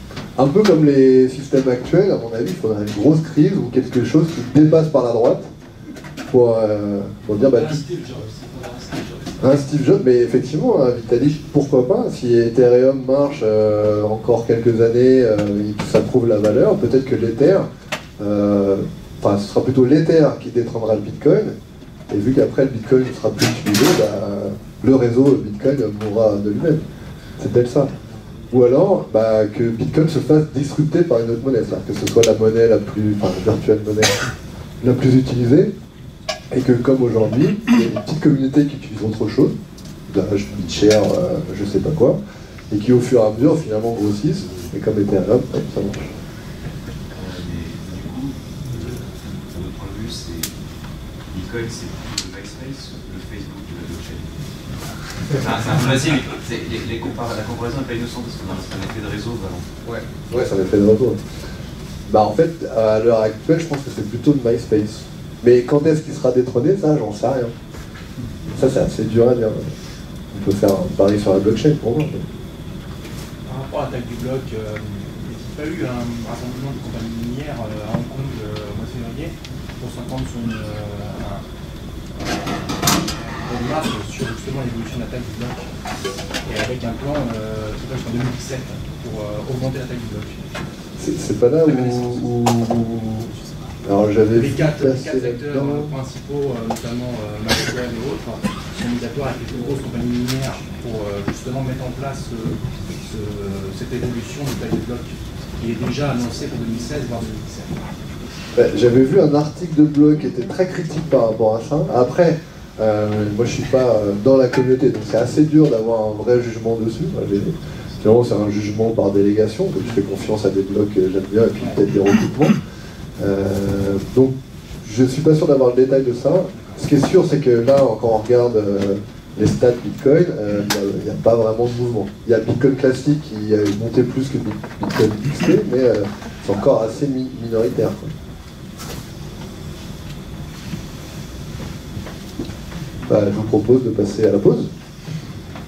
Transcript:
un peu comme les systèmes actuels, à mon avis, il faudrait une grosse crise ou quelque chose qui dépasse par la droite pour, euh, pour dire bah, Un Steve Jobs, un Steve Jobs. un Steve Jobs, mais effectivement, un Vitalik, pourquoi pas Si Ethereum marche euh, encore quelques années euh, et que ça prouve la valeur, peut-être que l'Ether, enfin ce sera plutôt l'Ether qui détrônera le Bitcoin, et vu qu'après le Bitcoin ne sera plus utilisé, bah, le réseau Bitcoin mourra de lui-même. C'est peut-être ça. Ou alors bah, que Bitcoin se fasse disrupter par une autre monnaie, c'est-à-dire que ce soit la monnaie la plus, enfin virtuelle monnaie la plus utilisée, et que comme aujourd'hui, il y a une petite communauté qui utilise autre chose, Dash, BitShare, euh, je sais pas quoi, et qui au fur et à mesure finalement grossissent, et comme Ethereum, ça marche. Mais du coup, de notre point de vue, c'est Bitcoin, c'est plutôt le MySpace, le Facebook de la blockchain. C'est un c'est- les, les compara- la comparaison n'est pas innocente parce qu'on a un effet de réseau vraiment. Ouais, ouais, ça m'a fait de retour. Bah en fait, à l'heure actuelle, je pense que c'est plutôt de MySpace. Mais quand est-ce qu'il sera détrôné, ça, j'en sais rien. Ça, c'est assez dur à dire. On peut faire un pari sur la blockchain pour moi. Par rapport à la taille du bloc, euh, il pas eu un rassemblement de compagnies minières euh, à Hong Kong euh, au mois de février pour s'entendre sur une, euh, sur justement l'évolution de la taille du bloc et avec un plan euh, qui va jusqu'en 2017 pour euh, augmenter la taille du bloc. C'est pas là où. Alors j'avais Les quatre, les passer quatre acteurs euh, principaux, notamment Maxwell et autres, sont mis d'accord avec les plus grosses compagnies minières pour justement mettre en place ce- cette évolution de taille de bloc qui est déjà annoncée pour 2016 voire 2017. Ouais, J'avais vu un article de blog qui était très critique par rapport à ça. Après, euh, moi je suis pas euh, dans la communauté, donc c'est assez dur d'avoir un vrai jugement dessus. Finalement, c'est un jugement par délégation, que je fais confiance à des blogs que j'aime bien et puis peut-être des recoupements. Euh, donc, je suis pas sûr d'avoir le détail de ça. Ce qui est sûr, c'est que là, quand on regarde les stats Bitcoin, il n'y a, pas vraiment de mouvement. Il y a Bitcoin classique qui a monté plus que Bitcoin XT, mais c'est encore assez mi- minoritaire. Je vous propose de passer à la pause.